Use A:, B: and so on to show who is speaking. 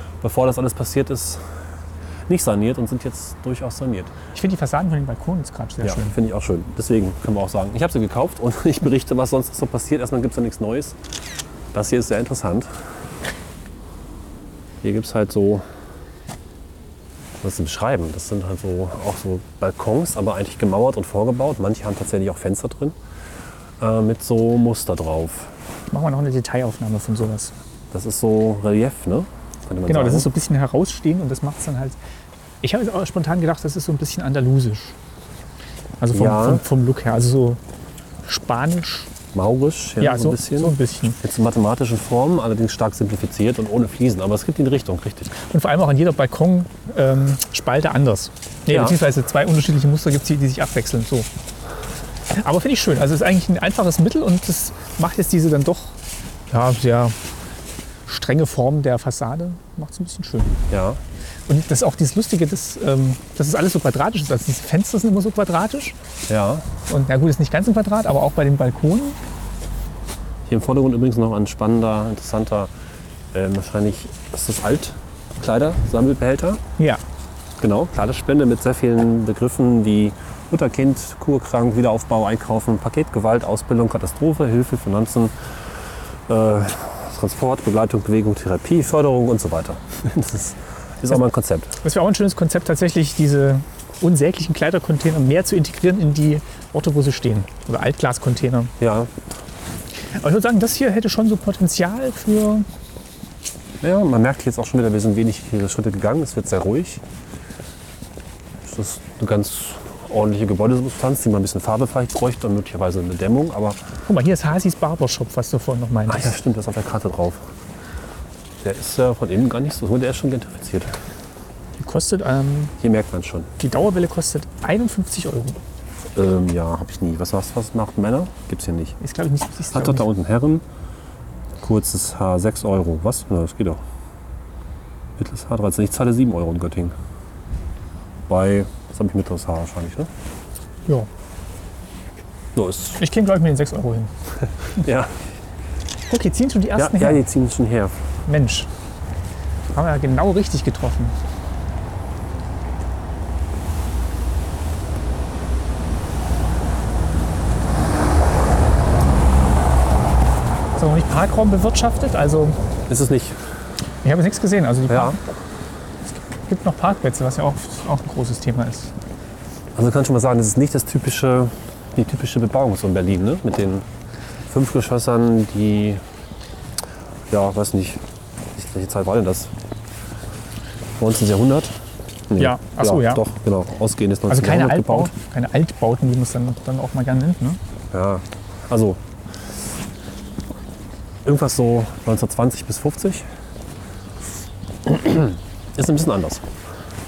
A: bevor das alles passiert ist, nicht saniert und sind jetzt durchaus saniert.
B: Ich finde die Fassaden von den Balkonen jetzt gerade sehr
A: Ja,
B: schön.
A: finde ich auch schön. Deswegen können wir auch sagen, ich habe sie gekauft und ich berichte, was sonst noch so passiert. Erstmal gibt es ja nichts Neues. Das hier ist sehr interessant. Hier gibt es halt so, was zum Schreiben. Das sind halt so auch so Balkons, aber eigentlich gemauert und vorgebaut. Manche haben tatsächlich auch Fenster drin äh, mit so Muster drauf.
B: Machen wir noch eine Detailaufnahme von sowas.
A: Das ist so Relief, ne? Könnte man
B: Genau,
A: sagen.
B: das ist so ein bisschen herausstehend und das macht es dann halt. Ich habe jetzt auch spontan gedacht, das ist so ein bisschen andalusisch. Also vom,
A: Ja.
B: vom, vom Look her. Also so spanisch.
A: maurisch, ja,
B: Ja,
A: so
B: so,
A: ein bisschen.
B: so ein bisschen.
A: Jetzt in mathematischen Formen, allerdings stark simplifiziert und ohne Fliesen. Aber es gibt die Richtung, richtig.
B: Und vor allem auch an jeder Balkonspalte ähm, Spalte anders. Nee,
A: Ja.
B: Beziehungsweise zwei unterschiedliche Muster gibt es, die, die sich abwechseln. So. Aber finde ich schön. Also es ist eigentlich ein einfaches Mittel und das macht jetzt diese dann doch ja, sehr strenge Form der Fassade. Macht es ein bisschen schön.
A: Ja.
B: Und das ist auch dieses Lustige, dass, ähm, dass es alles so quadratisch ist. Also diese Fenster sind immer so quadratisch.
A: Ja.
B: Und na gut, ist nicht ganz im Quadrat, aber auch bei den Balkonen.
A: Hier im Vordergrund übrigens noch ein spannender, interessanter, ähm, wahrscheinlich ist das Altkleidersammelbehälter.
B: Ja.
A: Genau, Kleiderspende mit sehr vielen Begriffen wie Mutter, Kind, Kurkrank, Wiederaufbau, Einkaufen, Paketgewalt, Ausbildung, Katastrophe, Hilfe, Finanzen, äh, Transport, Begleitung, Bewegung, Therapie, Förderung und so weiter. Das ist, ist auch mal ein Konzept.
B: Das wäre auch ein schönes Konzept, tatsächlich diese unsäglichen Kleidercontainer mehr zu integrieren in die Orte, wo sie stehen. Oder Altglascontainer.
A: Ja,
B: Aber ich würde sagen, das hier hätte schon so Potenzial für.
A: Ja, man merkt jetzt auch schon wieder, wir sind wenig Schritte gegangen. Es wird sehr ruhig. Das ist eine ganz ordentliche Gebäudesubstanz, die man ein bisschen Farbe vielleicht bräuchte und möglicherweise eine Dämmung. Aber
B: Guck mal, hier ist Hasis Barbershop, was du vorhin noch
A: ach ja,
B: meintest.
A: stimmt, das ist auf der Karte drauf. Der ist ja von innen gar nicht so, der ist schon gentrifiziert. Ah,
B: Die kostet, ähm,
A: Hier merkt man schon.
B: die Dauerwelle kostet 51 Euro.
A: Ähm, ja, habe ich nie. Was war's, was macht Männer? Gibt's hier nicht.
B: Ist, glaube ich, nicht. die Ist,
A: Hat doch
B: glaub
A: da
B: ich,
A: unten Herren. Kurzes Haar 6 Euro. Was? Na, das geht doch. Mittleres Haar 13. Ich zahle 7 Euro in Göttingen. Bei, was habe ich mittleres Haar wahrscheinlich, ne?
B: ja.
A: So ist
B: Ich käme, glaube ich, mit den 6 Euro hin.
A: Ja.
B: Guck, hier ziehen schon die
A: Ja,
B: ersten
A: ja,
B: her.
A: die ziehen schon her.
B: Mensch, haben wir genau richtig getroffen. Ist aber noch nicht Parkraum bewirtschaftet, also
A: Ist es nicht?
B: ich habe jetzt nichts gesehen. Also die
A: Ja.
B: Park gibt noch Parkplätze, was ja auch, auch ein großes Thema ist.
A: Also kann schon mal sagen, das ist nicht das typische, die typische Bebauung so in Berlin, ne? Mit den fünf Geschossern, die, ja, weiß nicht, ich- welche Zeit war denn das? 19. Jahrhundert? Nee.
B: Ja, ach so, ja.
A: Doch, genau, ausgehendes 19.
B: Also keine,
A: Jahrhundert
B: Altbau,
A: gebaut.
B: keine Altbauten, wie man es dann, dann auch mal gerne nennt. Ne?
A: Ja, also irgendwas so 1920 bis 50. Ist ein bisschen anders.